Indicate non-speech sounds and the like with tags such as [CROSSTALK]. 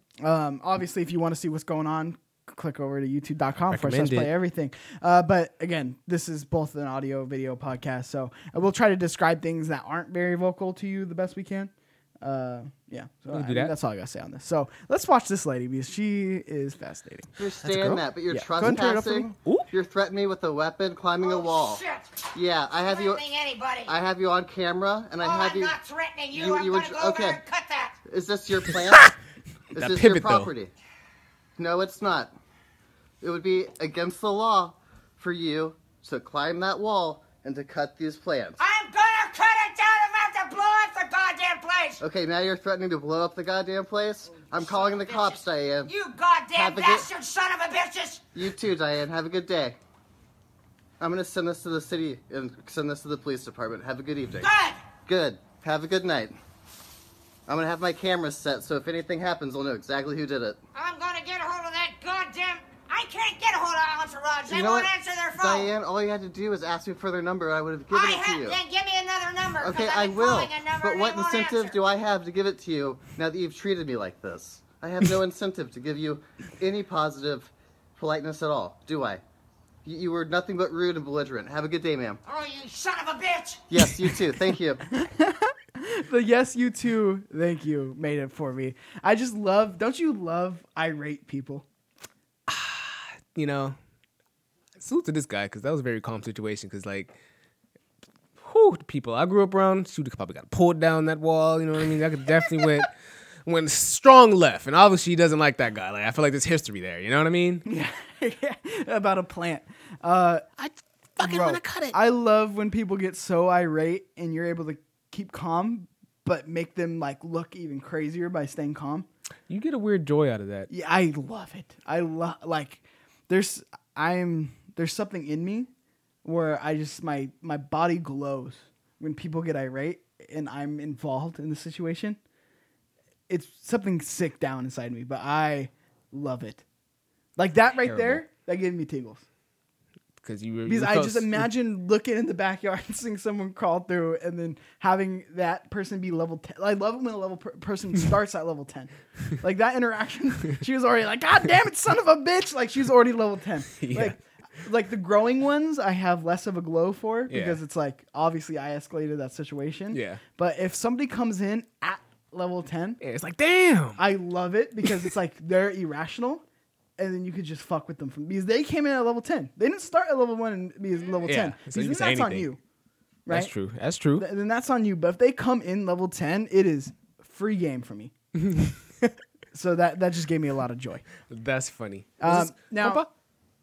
Um, obviously, if you want to see what's going on, click over to youtube.com for slash Recommend play it. everything. Uh, but again, this is both an audio video podcast, so I will try to describe things that aren't very vocal to you the best we can. Uh, yeah, so I do mean, that. that's all I gotta say on this. So let's watch this lady because she is fascinating. [LAUGHS] understand that, but you're Yeah. Go ahead and turn it up for trespassing. me. Ooh. If you're threatening me with a weapon, climbing Oh, a wall. Yeah, I have you. threatening anybody. I have you on camera, and I oh, have I'm you. not threatening you. you- I'm you gonna would- go over [LAUGHS] okay. there and cut that. Is this your plan? Is this your pivot, though. property? No, it's not. It would be against the law for you to climb that wall and to cut these plants. I'm gonna cut it down and have to blow up the goddamn place. Okay, now you're threatening to blow up the goddamn place? I'm calling the cops, Diane. You goddamn Uh, Have a good- bastard son of a bitches. You too, Diane. Have a good day. I'm gonna send this to the city and send this to the police department. Have a good evening. Good. Good. Have a good night. I'm gonna have my camera set so if anything happens, I'll know exactly who did it. I'm gonna get a hold of that goddamn. I can't get a hold of Entourage. They You know won't what? answer their phone. Diane, all you had to do was ask me for their number. I would have given I it to have. you. Then give me another number. 'cause Okay, I've I been will. calling a number But and what they won't incentive answer. do I have to give it to you now that you've treated me like this? I have no incentive to give you any positive politeness at all, do I? You, you were nothing but rude and belligerent. Have a good day, ma'am. Oh, you son of a bitch! Yes, you too. Thank you. [LAUGHS] the yes you too thank you made it for me i just love don't you love irate people you know, salute to this guy because that was a very calm situation. Because like, whew, the people I grew up around, shoot, could probably got pulled down that wall. You know what I mean? I could definitely went [LAUGHS] went strong left, and obviously he doesn't like that guy. Like, I feel like there's history there. You know what I mean? [LAUGHS] about a plant uh I fucking bro, want to cut it. i love when people get so irate and you're able to keep calm but make them like look even crazier by staying calm You get a weird joy out of that. Yeah, I love it. I love like there's I'm there's something in me where I just my my body glows when people get irate and I'm involved in the situation. It's something sick down inside me, but I love it. Like that right there, that gave me tingles. Because you were Because you I felt just s- imagine looking in the backyard [LAUGHS] and seeing someone crawl through, and then having that person be level ten. I love it when a level per- person starts at level ten, like that interaction. [LAUGHS] She was already like, "God damn it, son of a bitch!" Like she was already level ten. Like, like the growing ones, I have less of a glow for Yeah. because it's like obviously I escalated that situation. Yeah. But if somebody comes in at level ten, Yeah, it's like damn. I love it because it's like [LAUGHS] they're irrational, and then you could just fuck with them from because they came in at level ten. They didn't start at level one and be at level Yeah, ten. so you Because can say that's on anything. you, right? That's true. That's true. Th- Then that's on you. But if they come in level ten, it is free game [LAUGHS] for me. [LAUGHS] so that that just gave me a lot of joy. That's funny. Um, Was this- now- compa,